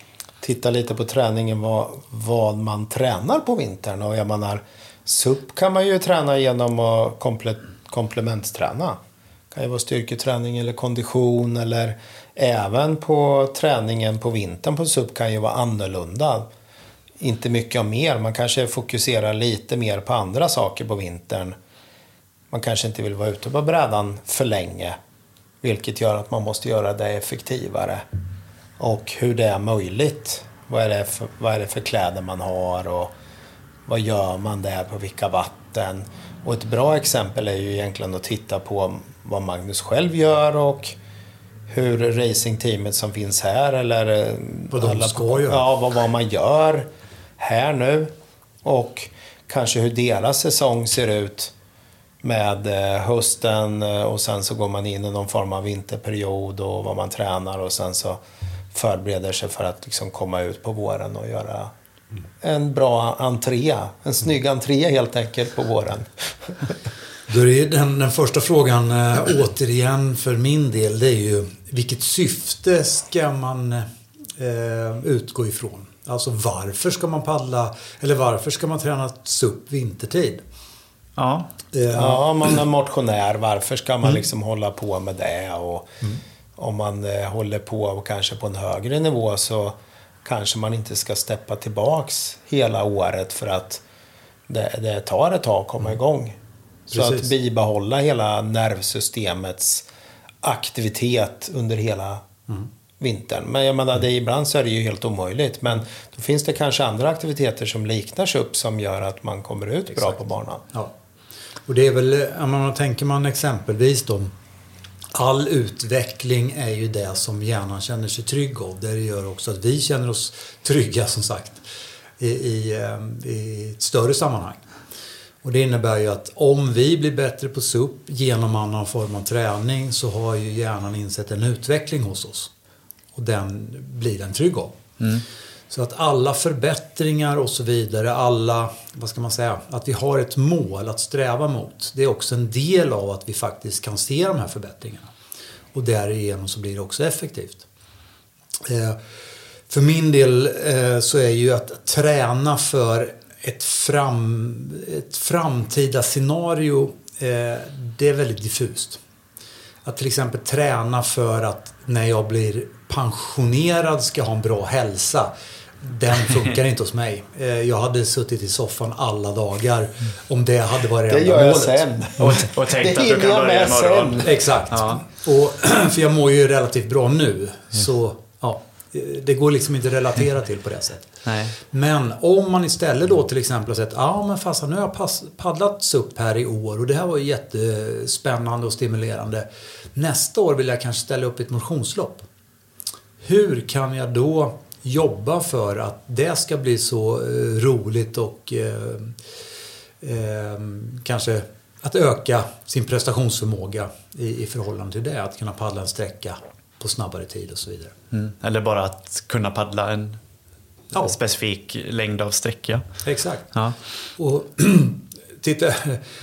titta lite på träningen, vad, vad man tränar på vintern. Och jag menar, SUP kan man ju träna genom att komple, komplementsträna. Det kan ju vara styrketräning eller kondition eller även på träningen på vintern på SUP kan ju vara annorlunda. Inte mycket av mer, man kanske fokuserar lite mer på andra saker på vintern. Man kanske inte vill vara ute på brädan för länge. Vilket gör att man måste göra det effektivare. Och hur det är möjligt. Vad är det för, vad är det för kläder man har och vad gör man där på vilka vatten. Och ett bra exempel är ju egentligen att titta på vad Magnus själv gör och hur racingteamet som finns här eller eh, Vad de ska göra. Ja, vad, vad man gör här nu. Och kanske hur deras säsong ser ut med eh, hösten eh, och sen så går man in i någon form av vinterperiod och vad man tränar och sen så förbereder sig för att liksom komma ut på våren och göra en bra entré. En snygg entré helt enkelt på våren. Då är den, den första frågan eh, återigen för min del, det är ju vilket syfte ska man eh, utgå ifrån? Alltså varför ska man paddla, eller varför ska man träna SUP vintertid? Ja, Ja, om man är motionär, varför ska man liksom hålla på med det? Och Om man eh, håller på och kanske på en högre nivå så kanske man inte ska steppa tillbaks hela året för att det, det tar ett tag att komma igång. Så Precis. att bibehålla hela nervsystemets aktivitet under hela vintern. Men jag menar, det, ibland så är det ju helt omöjligt. Men då finns det kanske andra aktiviteter som liknar upp som gör att man kommer ut bra på banan. Ja. Och det är väl, jag tänker man exempelvis då All utveckling är ju det som hjärnan känner sig trygg av. Det gör också att vi känner oss trygga som sagt i, i, eh, i ett större sammanhang. Och det innebär ju att om vi blir bättre på SUP genom annan form av träning så har ju hjärnan insett en utveckling hos oss. Och den blir den trygg av. Mm. Så att alla förbättringar och så vidare, alla, vad ska man säga, att vi har ett mål att sträva mot. Det är också en del av att vi faktiskt kan se de här förbättringarna. Och därigenom så blir det också effektivt. Eh, För min del eh, så är ju att träna för ett, fram, ett framtida scenario, eh, det är väldigt diffust. Att till exempel träna för att när jag blir pensionerad ska ha en bra hälsa. Den funkar inte hos mig. Eh, Jag hade suttit i soffan alla dagar om det hade varit Det enda gör jag målet. sen. Och, och tänkt Det att du kan börja med imorgon. Exakt. Ja. Och, för jag mår ju relativt bra nu. Så ja, det går liksom inte att relatera till på det sättet. Nej. Men om man istället då till exempel har sett ja men fasen nu har jag pass, paddlat SUP här i år och det här var ju jättespännande och stimulerande. Nästa år vill jag kanske ställa upp ett motionslopp. Hur kan jag då jobba för att det ska bli så eh, roligt och eh, eh, kanske att öka sin prestationsförmåga i, i förhållande till det. Att kunna paddla en sträcka på snabbare tid och så vidare. Mm. Eller bara att kunna paddla en Ja. specifik längd av sträcka. Exakt. Ja. Och titta,